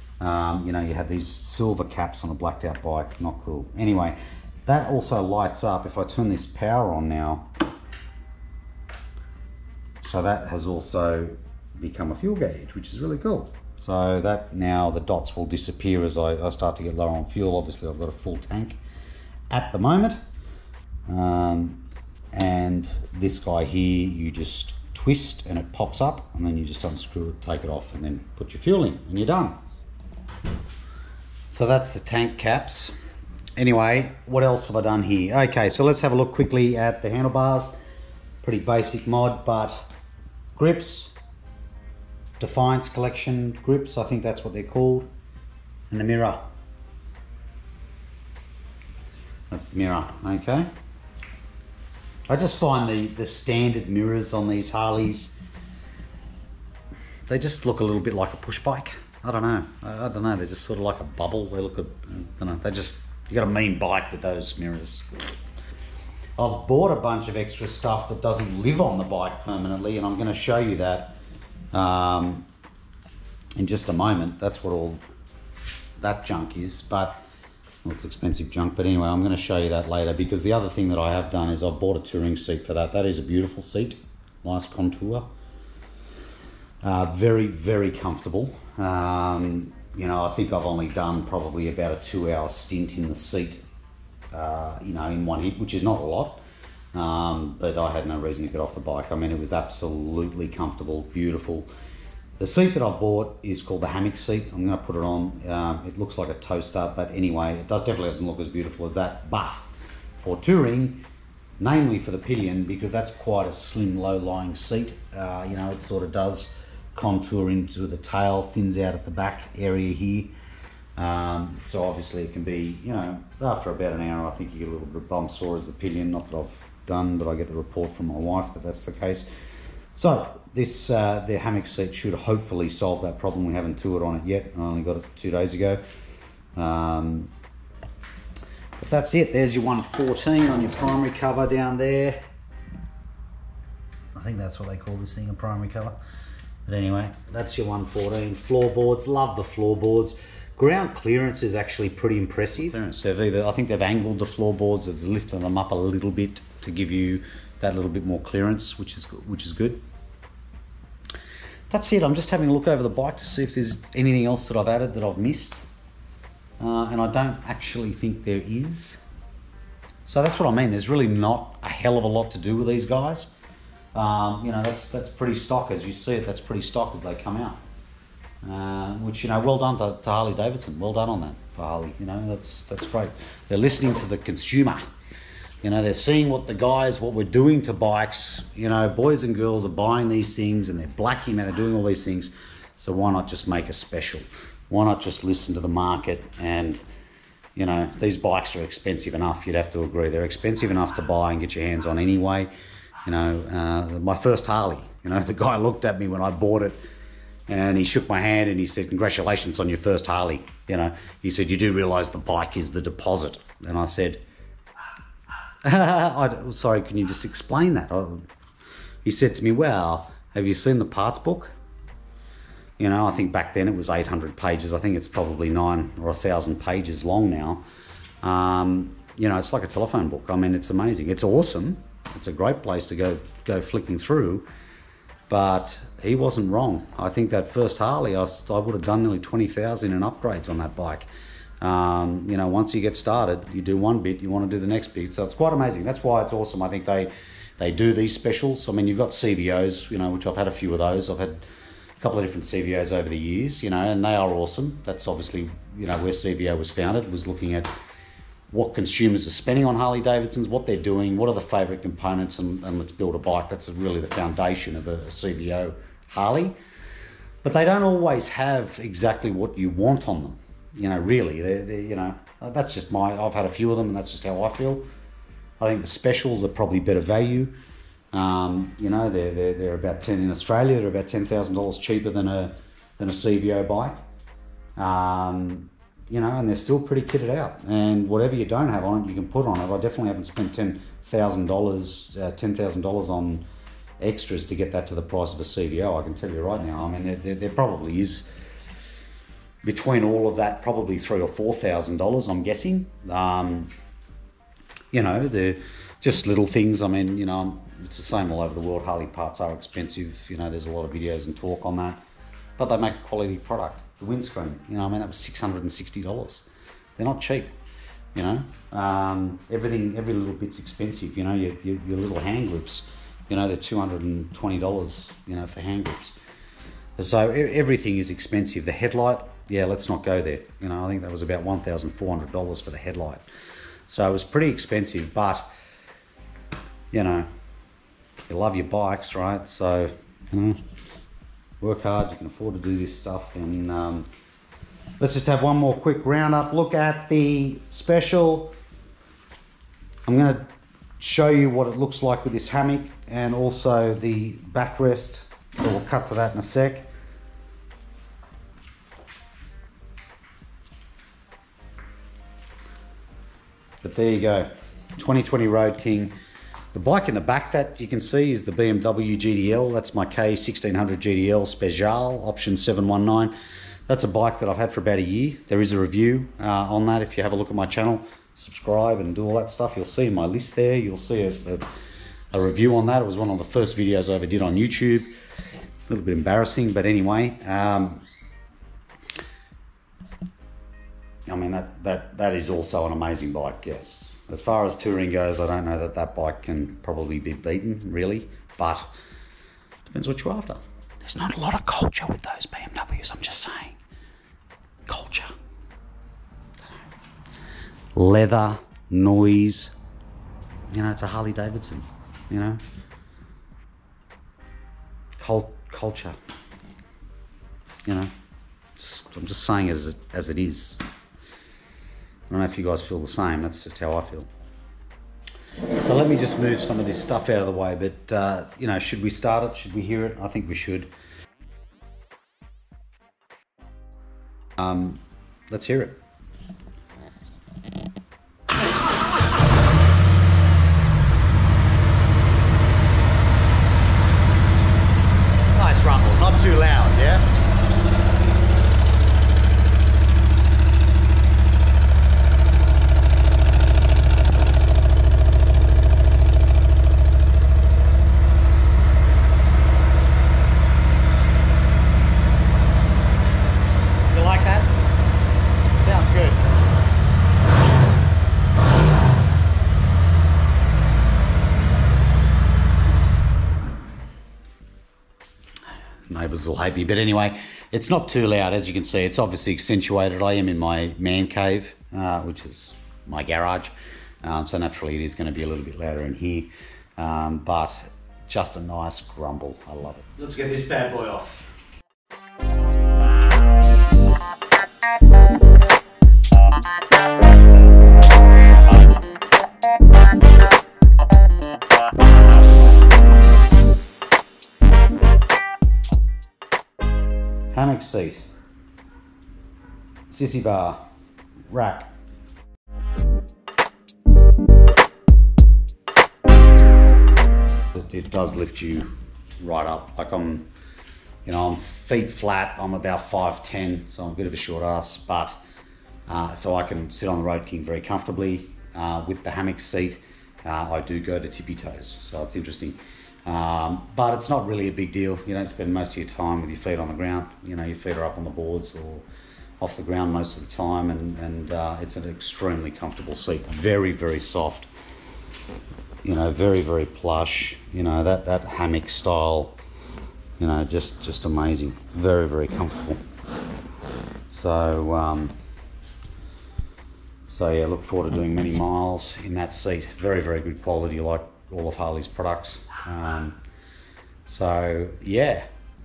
um, you know, you have these silver caps on a blacked out bike, not cool. Anyway, that also lights up. If I turn this power on now, so that has also become a fuel gauge, which is really cool. So that now the dots will disappear as I, I start to get lower on fuel. Obviously I've got a full tank at the moment. Um, and this guy here, you just twist and it pops up and then you just unscrew it, take it off and then put your fuel in and you're done. So that's the tank caps. Anyway, what else have I done here? Okay, so let's have a look quickly at the handlebars. Pretty basic mod, but grips, Defiance Collection grips, I think that's what they're called. And the mirror. That's the mirror, okay. I just find the, the standard mirrors on these Harleys, they just look a little bit like a push bike. I don't know. I, I, don't know. They're just sort of like a bubble. They look, a, I don't know. They just you got a mean bike with those mirrors. I've bought a bunch of extra stuff that doesn't live on the bike permanently, and I'm going to show you that um, in just a moment. That's what all that junk is, but well, it's expensive junk. But anyway, I'm going to show you that later because the other thing that I have done is I've bought a touring seat for that. That is a beautiful seat, nice contour. Uh, very, very comfortable. Um, you know, I think I've only done probably about a two hour stint in the seat, uh, you know, in one hit, which is not a lot. Um, but I had no reason to get off the bike. I mean, it was absolutely comfortable, beautiful. The seat that I've bought is called the hammock seat. I'm going to put it on. Um, it looks like a toaster, but anyway, it does definitely doesn't look as beautiful as that. But for touring, namely for the pillion, because that's quite a slim, low-lying seat. Uh, you know, it sort of does contour into the tail, thins out at the back area here. Um, so obviously it can be, you know, after about an hour, I think you get a little bit bump sore as the pillion. Not that I've done, but I get the report from my wife that that's the case. So this uh, the hammock seat should hopefully solve that problem. We haven't toured on it yet. I only got it two days ago. Um, but that's it. There's your 114 on your primary cover down there. I think that's what they call this thing, a primary cover. But anyway, that's your 114. Floorboards, love the floorboards. Ground clearance is actually pretty impressive. They've either, I think they've angled the floorboards, they've lifted them up a little bit to give you that little bit more clearance, which is which is good. That's it. I'm just having a look over the bike to see if there's anything else that I've added that I've missed. Uh, and I don't actually think there is. So that's what I mean. There's really not a hell of a lot to do with these guys. Um, you know, that's that's pretty stock as you see it. That's pretty stock as they come out. Uh, which you know, well done to, to, Harley Davidson. Well done on that for Harley. You know, that's that's great. They're listening to the consumer. You know, they're seeing what the guys, what we're doing to bikes. You know, boys and girls are buying these things and they're blacking and they're doing all these things. So why not just make a special? Why not just listen to the market and you know, these bikes are expensive enough, you'd have to agree. They're expensive enough to buy and get your hands on anyway. You know, uh, my first Harley, you know, the guy looked at me when I bought it and he shook my hand and he said, Congratulations on your first Harley. You know, he said, You do realize the bike is the deposit. And I said, Sorry, can you just explain that? he said to me, Well, have you seen the parts book? You know, I think back then it was 800 pages. I think it's probably nine or a thousand pages long now. Um, you know, it's like a telephone book. I mean, it's amazing. It's awesome. It's a great place to go go flicking through. But he wasn't wrong. I think that first Harley, I, I would have done nearly 20,000 in upgrades on that bike. Um, you know, once you get started, you do one bit, you want to do the next bit. So it's quite amazing. That's why it's awesome. I think they they do these specials. I mean, you've got CVOs, you know, which I've had a few of those. I've had a couple of different CVOs over the years, you know, and they are awesome. That's obviously, you know, where CVO was founded, was looking at what consumers are spending on Harley Davidsons, what they're doing, what are the favourite components, and, and let's build a bike. That's really the foundation of a, a CVO Harley. But they don't always have exactly what you want on them. You know, really, they're, they're, you know, that's just my. I've had a few of them, and that's just how I feel. I think the specials are probably better value. Um, you know, they're, they're, they're about ten in Australia. They're about ten thousand dollars cheaper than a than a CVO bike. Um, you know, and they're still pretty kitted out. And whatever you don't have on it, you can put on it. I definitely haven't spent ten thousand uh, dollars, ten thousand dollars on extras to get that to the price of a CVO. I can tell you right now. I mean, there, there, there probably is between all of that, probably three or four thousand dollars. I'm guessing. Um, you know, they're just little things. I mean, you know, it's the same all over the world. Harley parts are expensive. You know, there's a lot of videos and talk on that, but they make a quality product the windscreen. You know, I mean, that was six hundred and sixty dollars. They're not cheap. You know, um, everything, every little bit's expensive. You know, your, your, your little hand grips. You know, they're two hundred and twenty dollars. You know, for hand grips. So everything is expensive. The headlight, yeah, let's not go there. You know, I think that was about one thousand four hundred dollars for the headlight. So it was pretty expensive, but you know, you love your bikes, right? So you know, work hard, you can afford to do this stuff. And um, let's just have one more quick roundup. Look at the special. I'm going to show you what it looks like with this hammock and also the backrest. So we'll cut to that in a sec. But there you go, 2020 Road King the bike in the back that you can see is the BMW GTL. That's my K1600 GTL Special, option 719. That's a bike that I've had for about a year. There is a review uh, on that. If you have a look at my channel, subscribe and do all that stuff, you'll see my list there. You'll see a, a, a review on that. It was one of the first videos I ever did on YouTube. A little bit embarrassing, but anyway. Um, I mean, that, that, that is also an amazing bike, yes. As far as touring goes, I don't know that that bike can probably be beaten, really, but depends what you're after. There's not a lot of culture with those BMWs, I'm just saying. Culture. Leather, noise. You know, it's a Harley Davidson, you know. Cult culture. You know, just, I'm just saying as it, as it is. I don't know if you guys feel the same, that's just how I feel. So let me just move some of this stuff out of the way, but uh, you know, should we start it? Should we hear it? I think we should. Um, let's hear it. Nice rumble, not too loud, yeah? But anyway, it's not too loud, as you can see. It's obviously accentuated. I am in my man cave, uh, which is my garage. Um, so naturally it is going to be a little bit louder in here. Um, but just a nice grumble. I love it. Let's get this bad boy off. Hammock seat, sissy bar, rack. It does lift you right up. Like I'm, you know, I'm feet flat. I'm about 5'10", so I'm a bit of a short ass, but uh, so I can sit on the Road King very comfortably uh, with the hammock seat. Uh, I do go to tippy toes, so it's interesting. Um, but it's not really a big deal. You don't spend most of your time with your feet on the ground. You know, your feet are up on the boards or off the ground most of the time, and, and uh, it's an extremely comfortable seat. Very, very soft. You know, very, very plush. You know, that, that hammock style, you know, just, just amazing. Very, very comfortable. So, um, so yeah, look forward to doing many miles in that seat. Very, very good quality, like all of Harley's products. Um, so yeah,